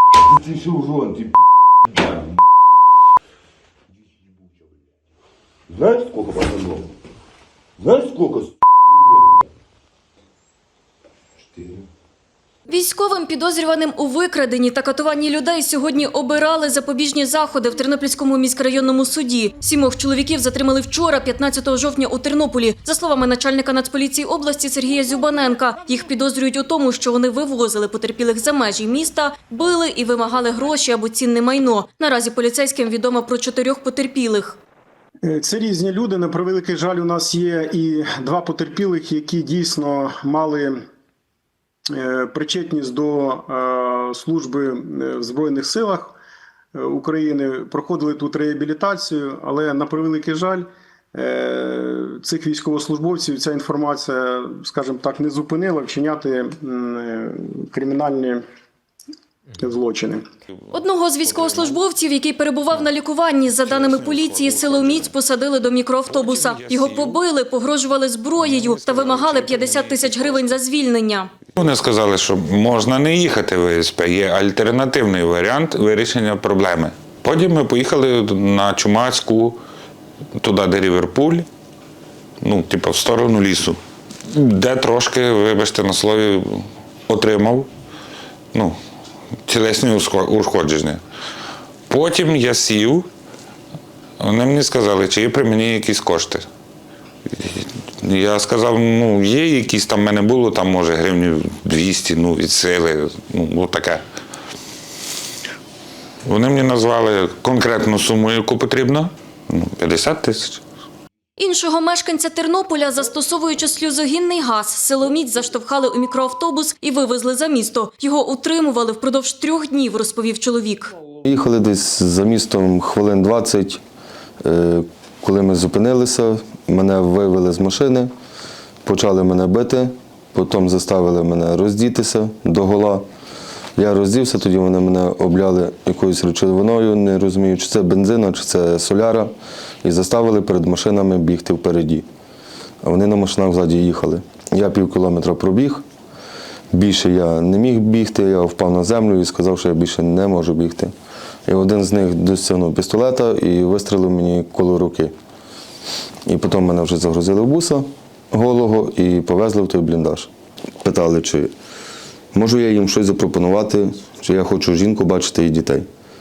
Ти ты жон, ти пи***. Знаешь, сколько пацанов? Знаешь, сколько? Четыре. Військовим підозрюваним у викраденні та катуванні людей сьогодні обирали запобіжні заходи в Тернопільському міськрайонному суді. Сімох чоловіків затримали вчора, 15 жовтня, у Тернополі. За словами начальника Нацполіції області Сергія Зюбаненка, їх підозрюють у тому, що вони вивозили потерпілих за межі міста, били і вимагали гроші або цінне майно. Наразі поліцейським відомо про чотирьох потерпілих. Е, Це різні люди. На превеликий жаль, у нас є і два потерпілих, які дійсно мали причетність до е, служби е, в Збройних силах е, України, проходили тут реабілітацію, але на превеликий жаль. е, Цих військовослужбовців ця інформація, скажімо так, не зупинила вчиняти е, кримінальні злочини. Одного з військовослужбовців, який перебував на лікуванні, за даними поліції, силоміць посадили до мікроавтобуса. Його побили, погрожували зброєю та вимагали 50 тисяч гривень за звільнення. Вони сказали, що можна не їхати в ВСП, є альтернативний варіант вирішення проблеми. Потім ми поїхали на Чумацьку, туди, де Ріверпуль, ну, типу, в сторону лісу, де трошки, вибачте на слові, отримав ну, тілесні ушкодження. Потім я сів, вони мені сказали, чи є при мені якісь кошти. Я сказав, ну, є якісь там в мене було, там, може, гривнів 200, ну, від сили, ну, таке. Вони мені назвали конкретну суму, яку потрібно, ну, 50 тисяч. Іншого мешканця Тернополя, застосовуючи сльозогінний газ, силоміць заштовхали у мікроавтобус і вивезли за місто. Його утримували впродовж трьох днів, розповів чоловік. Їхали десь за містом хвилин 20. Е, Коли ми зупинилися, мене вивели з машини, почали мене бити, потім заставили мене роздітися до гола. Я роздівся, тоді вони мене обляли якоюсь речовиною, не розумію, чи це бензина, чи це соляра, і заставили перед машинами бігти впереді. А вони на машинах ззаді їхали. Я пів кілометра пробіг. Більше я не міг бігти, я впав на землю і сказав, що я більше не можу бігти. І один з них досягнув пістолета і вистрелив мені коло руки. І потім мене вже загрузили в буса голого і повезли в той бліндаж. Питали, чи можу я їм щось запропонувати, чи я хочу жінку бачити і дітей.